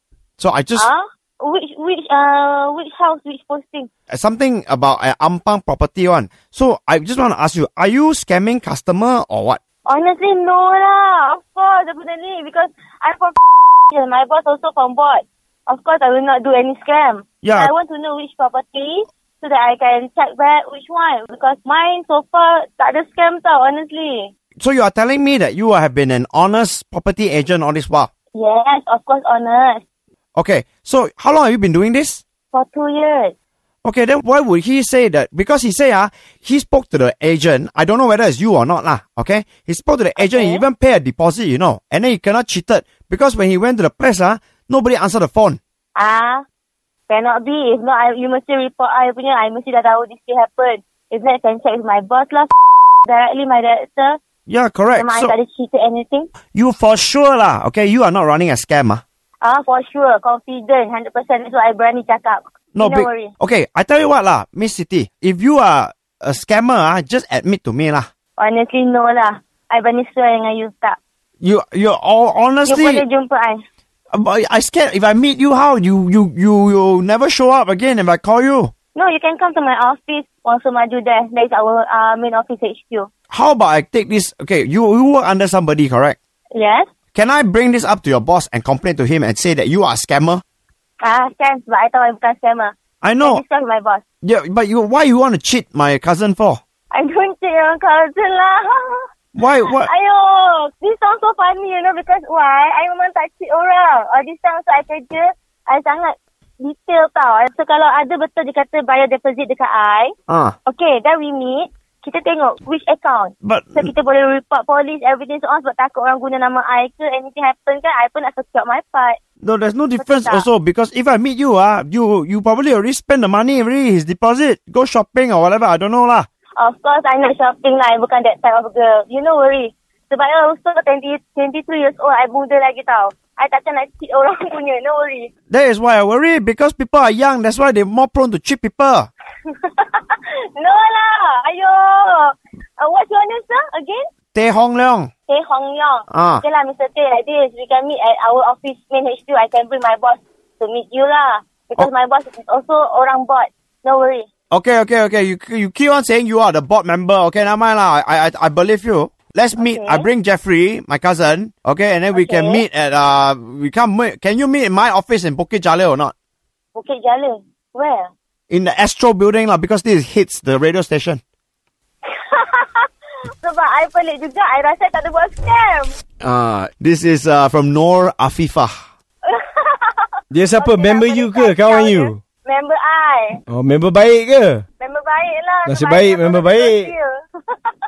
So I just Ah, which which uh which house which posting? uh, something about uh, Ampang property one. So I just want to ask you, are you scamming customer or what? Honestly, no lah. Of course, definitely because I'm from and my boss also from board. Of course, I will not do any scam. Yeah. I want to know which property so that I can check back which one because mine so far tak ada scam tau. Honestly. So you are telling me that you have been an honest property agent all this while. Yes, of course, honest. Okay, so how long have you been doing this? For two years. Okay, then why would he say that? Because he say ah, he spoke to the agent. I don't know whether it's you or not lah. Okay, he spoke to the agent. Okay. He even paid a deposit, you know, and then he cannot cheated because when he went to the press ah, nobody answered the phone. Ah, cannot be. If not, I, you mesti report I punya. I mesti dah tahu this thing happen. If not, I can check with my boss lah. Directly my director. Yeah, correct. Memang I tak So ada cerita anything. you for sure lah. Okay, you are not running a scam ah. Ah, for sure. Confident. 100%. That's what I berani cakap. Eh, No, no big- worry. Okay, I tell you what lah, Miss City. If you are a scammer ah, just admit to me lah. Honestly, no lah. I berani swear dengan you tak. You you all You honestly. boleh jumpa I. I I scared if I meet you how you you you you never show up again if I call you. No, you can come to my office. Also maju there. That is our uh, main office HQ. How about I take this? Okay, you you work under somebody, correct? Yes? Can I bring this up to your boss and complain to him and say that you are a scammer? Ah, can. But I tahu I bukan scammer. No. I know. I discuss with my boss. Yeah, but you why you want to cheat my cousin for? I don't check your cousin lah. Why what? Ayo, this sounds so funny, you know, because why? I memang tak cheat orang. All this time, so I kerja, I sangat detail tau. So, kalau ada betul dia kata bayar deposit dekat I, Ah, okay, then we meet, kita tengok which account. but So, kita boleh report police, everything so on sebab takut orang guna nama I ke, anything happen kan, I pun nak secure my part. no, there's no difference tak? also because if I meet you, ah, you you probably already spend the money already his deposit, go shopping or whatever. I don't know lah. Of course, I not shopping lah, I bukan that type of girl. You know, worry. Sebab I also 20, 23 years old, I muda lagi tau. I takkan nak cheat orang punya, no worry. That is why I worry because people are young. That's why they're more prone to cheat people. no lah. Ayo. Uh, what's your name, sir? Again? Tae Hong Leong. Teh Hong Yong. Ah. Okay lah, Mr. Teh. Like this, we can meet at our office main HQ. I can bring my boss to meet you lah. Because Oh. my boss is also orang board. No worry. Okay, okay, okay. You you keep on saying you are the board member. Okay, never mind lah. I I I believe you. Let's meet. Okay. I bring Jeffrey, my cousin. Okay, and then we Okay. can meet at uh we can meet. Can you meet in my office in Bukit Jalil or not? Bukit Jalil. Where? In the Astro building lah because this hits the radio station. Sebab I pelik juga. I rasa tak ada buat scam. Ah, Uh this is uh from Nor Afifah. Dia siapa? Okay lah, member boleh you tak ke? Kawan tahu you? dia? Member I. Oh, member baik ke? Member baik lah. Nasib sebab I baik, tak member follow baik. social.